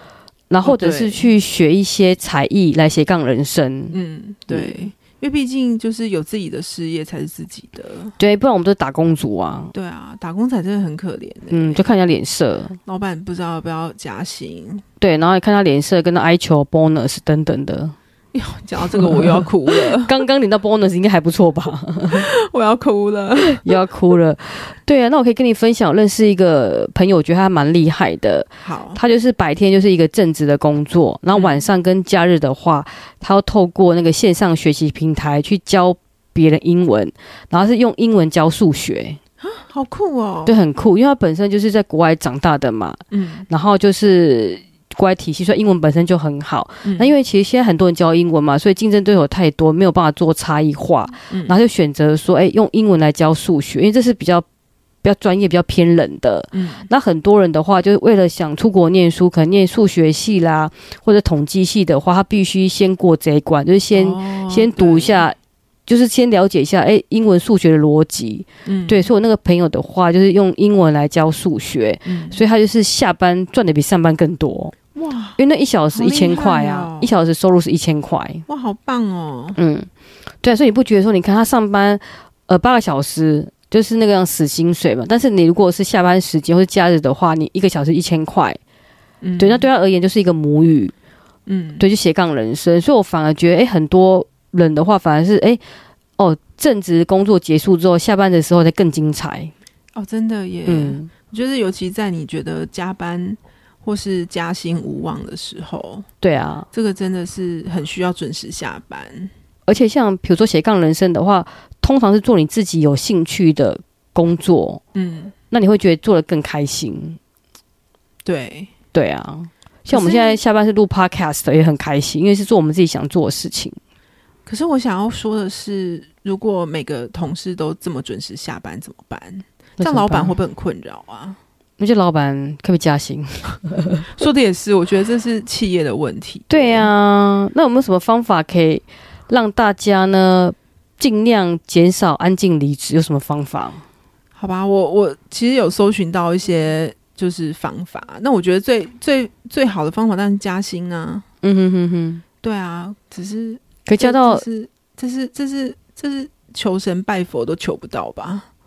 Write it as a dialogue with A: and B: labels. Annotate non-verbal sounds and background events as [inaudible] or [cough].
A: 然后
B: 哦
A: 或者是
B: 对
A: 去学一些才艺来斜杠人生。
B: 嗯，对，
A: 嗯
B: 因为毕竟就是有自己的事业才是自己的。
A: 对，不然我们都是打工族啊。
B: 对啊，打工仔真的很可怜、欸。
A: 嗯，就看人家脸色，
B: 老板不知道要不要加
A: [laughs]
B: 薪。
A: 对，然后也看他脸色，跟他哀求 bonus 等等的。
B: 讲到这个，我又要哭了，
A: 刚刚领到 bonus 应该还不错吧？
B: [laughs] 我要哭
A: [laughs]
B: 了。
A: 又要哭了。对啊，那我可以跟你分享，我认识一个朋友，我觉得他蛮厉害的。
B: 好，
A: 他就是白天就是一个正职的工作，然后晚上跟假日的话，他要透过那个线上学习平台去教别人英文，然后是用英文教数学，
B: 好酷哦。
A: 对，，很酷，因为他本身就是在国外长大的嘛，
B: 嗯，
A: 然后就是。国外体系，所以英文本身就很好。那因
B: 为
A: 为其实现在很多人教英文嘛，所以竞争对手太多，没有办法做差异化，
B: 嗯
A: 然后就选择说，哎、用英文来教数学，因为这是比较比较专业、比较偏冷的。
B: 嗯
A: 那很多人的话，就是为了想出国念书，可能念数学系啦，或者统计系的话，他必须先过这一关，就是先、
B: 哦
A: 先读一下就是先了解一下，哎，英文数学的逻辑。
B: 嗯，
A: 对，所以我那个朋友的话，就是用英文来教数学，
B: 嗯，
A: 所以他就是下班赚的比上班更多，
B: 哇
A: 因为那一小时
B: 好
A: 一
B: 厉
A: 千块
B: 害
A: 啊
B: 哦，
A: 一小时收入是一千块。
B: 哇，好棒哦！
A: 嗯，对啊，所以你不觉得说，你看他上班呃八个小时就是那个样死薪水嘛？但是你如果是下班时间或是假日的话，你一个小时一千块，
B: 嗯，
A: 对，那对他而言就是一个母语，
B: 嗯，
A: 对，就斜杠人生。所以我反而觉得，哎，很多人的话反而是哎。诶哦，正职工作结束之后，下班的时候才更精彩。
B: 哦，真的耶，
A: 嗯，
B: 就是尤其在你觉得加班或是加薪无望的时候，
A: 对啊，
B: 这个真的是很需要准时下班。
A: 而且像比如说斜杠人生的话，通常是做你自己有兴趣的工作，
B: 嗯，
A: 那你会觉得做的更开心。
B: 对，
A: 对啊，像我
B: 可是
A: 们现在下班是录 podcast 也很开心，因为是做我们自己想做的事情。
B: 可是我想要说的是，如果每个同事都这么准时下班怎么办？这样
A: 那怎么
B: 老板
A: 办
B: 会不会很困扰啊？
A: 那就老板可不可以加薪？
B: 说的也是，我觉得这是企业的问题。
A: 对啊，那有没有什么方法可以让大家呢尽量减少安静离职？有什么方法？
B: 好吧，我我其实有搜寻到一些就是方法，那我觉得最最最好的方法当然是加薪啊，
A: 嗯哼哼哼，
B: 对啊，只是
A: 可以加到
B: 这，是这是这是这是求神拜佛都求不到吧？